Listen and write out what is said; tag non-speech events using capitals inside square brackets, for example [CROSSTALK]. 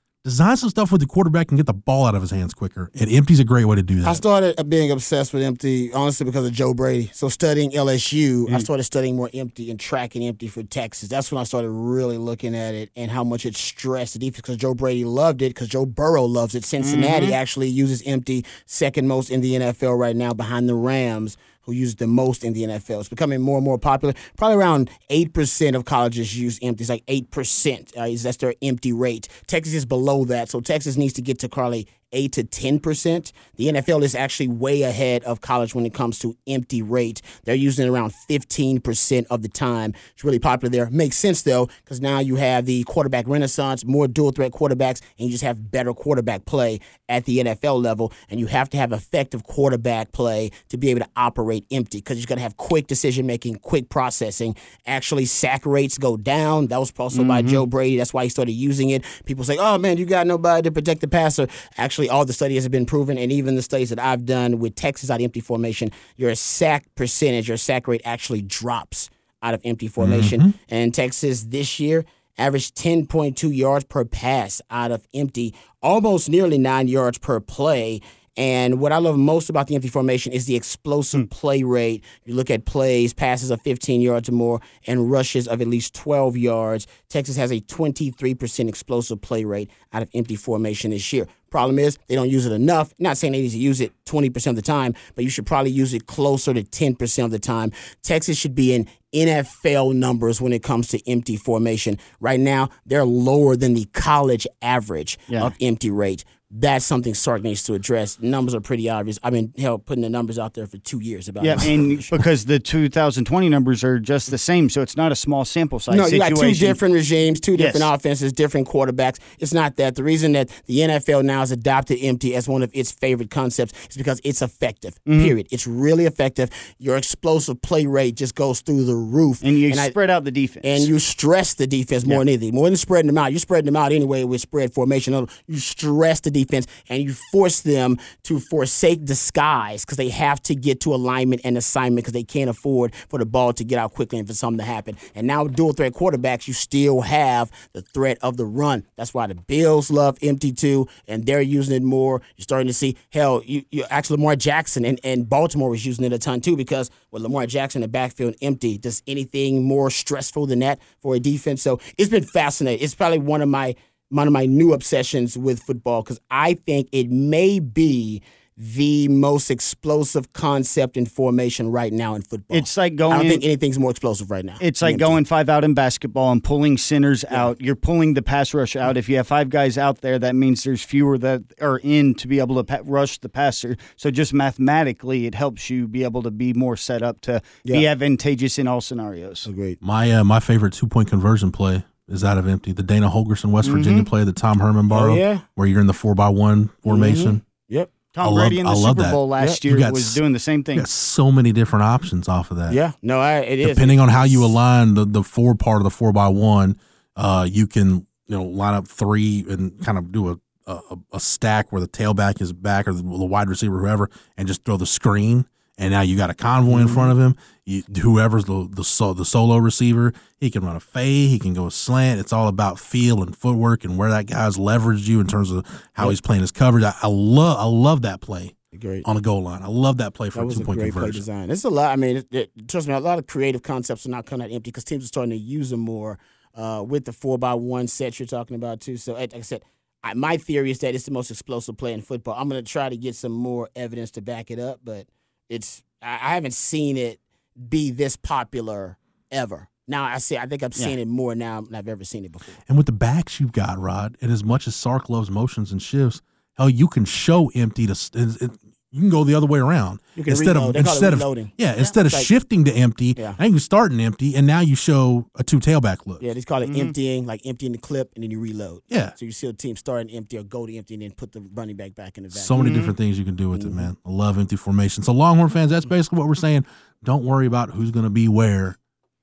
design some stuff with the quarterback and get the ball out of his hands quicker. And empty's a great way to do that. I started being obsessed with empty, honestly, because of Joe Brady. So studying LSU, mm. I started studying more empty and tracking empty for Texas. That's when I started really looking at it and how much it stressed the defense because Joe Brady loved it, because Joe Burrow loves it. Cincinnati mm-hmm. actually uses empty second most in the NFL right now behind the Rams who use the most in the NFL. It's becoming more and more popular. Probably around 8% of colleges use empty. It's like 8%. Uh, that's their empty rate. Texas is below that. So Texas needs to get to Carly 8 to 10%. The NFL is actually way ahead of college when it comes to empty rate. They're using it around 15% of the time. It's really popular there. Makes sense though, because now you have the quarterback renaissance, more dual threat quarterbacks, and you just have better quarterback play at the NFL level. And you have to have effective quarterback play to be able to operate empty because you're going to have quick decision making, quick processing. Actually, sack rates go down. That was also mm-hmm. by Joe Brady. That's why he started using it. People say, oh man, you got nobody to protect the passer. Actually, actually all the studies have been proven, and even the studies that I've done with Texas out of empty formation, your sack percentage, your sack rate actually drops out of empty formation. Mm-hmm. And Texas this year averaged 10.2 yards per pass out of empty, almost nearly nine yards per play. And what I love most about the empty formation is the explosive mm. play rate. You look at plays, passes of 15 yards or more, and rushes of at least 12 yards. Texas has a 23% explosive play rate out of empty formation this year. Problem is, they don't use it enough. Not saying they need to use it 20% of the time, but you should probably use it closer to 10% of the time. Texas should be in NFL numbers when it comes to empty formation. Right now, they're lower than the college average yeah. of empty rate that's something Sark needs to address. Numbers are pretty obvious. I've been hell putting the numbers out there for two years about yeah, and [LAUGHS] because the 2020 numbers are just the same, so it's not a small sample size. No, you situation. got two different regimes, two different yes. offenses, different quarterbacks. It's not that. The reason that the NFL now has adopted empty as one of its favorite concepts is because it's effective. Mm-hmm. Period. It's really effective. Your explosive play rate just goes through the roof, and you and spread I, out the defense, and you stress the defense more yeah. than anything. More than spreading them out, you're spreading them out anyway with spread formation. You stress the defense and you force them to forsake disguise because they have to get to alignment and assignment because they can't afford for the ball to get out quickly and for something to happen. And now dual threat quarterbacks, you still have the threat of the run. That's why the Bills love empty too, and they're using it more. You're starting to see hell. You, you actually Lamar Jackson and, and Baltimore was using it a ton too because with Lamar Jackson in the backfield empty, does anything more stressful than that for a defense? So it's been fascinating. It's probably one of my one of my new obsessions with football because I think it may be the most explosive concept in formation right now in football. It's like going. I don't think anything's more explosive right now. It's like going five out in basketball and pulling centers yeah. out. You're pulling the pass rush out. If you have five guys out there, that means there's fewer that are in to be able to pa- rush the passer. So just mathematically, it helps you be able to be more set up to yeah. be advantageous in all scenarios. Agreed. My uh, my favorite two point conversion play is out of empty. The Dana Holgorsen West mm-hmm. Virginia play, the Tom Herman borrow, oh, yeah. where you're in the four by one formation. Mm-hmm. Yep. Tom I Brady love, in the Super Bowl last yep. year was doing the same thing. so many different options off of that. Yeah, no, I, it is. Depending on how you align the the four part of the four by one, uh, you can you know line up three and kind of do a a, a stack where the tailback is back or the, the wide receiver, whoever, and just throw the screen and now you got a convoy in front of him. You, whoever's the the, the solo receiver, he can run a fade, he can go a slant. It's all about feel and footwork and where that guy's leveraged you in terms of how yep. he's playing his coverage. I, I love I love that play. Great. on the goal line. I love that play for that a two point conversion. Play design. It's a lot. I mean, it, it, trust me, a lot of creative concepts are not coming out empty because teams are starting to use them more uh, with the four by one sets you're talking about too. So, like I said, I, my theory is that it's the most explosive play in football. I'm going to try to get some more evidence to back it up, but it's I haven't seen it be this popular ever. Now I see. I think I'm seeing it more now than I've ever seen it before. And with the backs you've got, Rod, and as much as Sark loves motions and shifts, hell, you can show empty to. S- it- it- You can go the other way around You can instead reload. of They instead of reloading. yeah, instead of like- shifting to empty. Yeah. Now you can start an empty, and now you show a two tailback look. Yeah, they call it mm-hmm. emptying, like emptying the clip, and then you reload. Yeah. So you see a team starting empty or go to empty, and then put the running back back in the back. So many mm-hmm. different things you can do with it, mm-hmm. man. I love empty formation. So Longhorn fans, that's basically what we're saying. Don't worry about who's going to be where.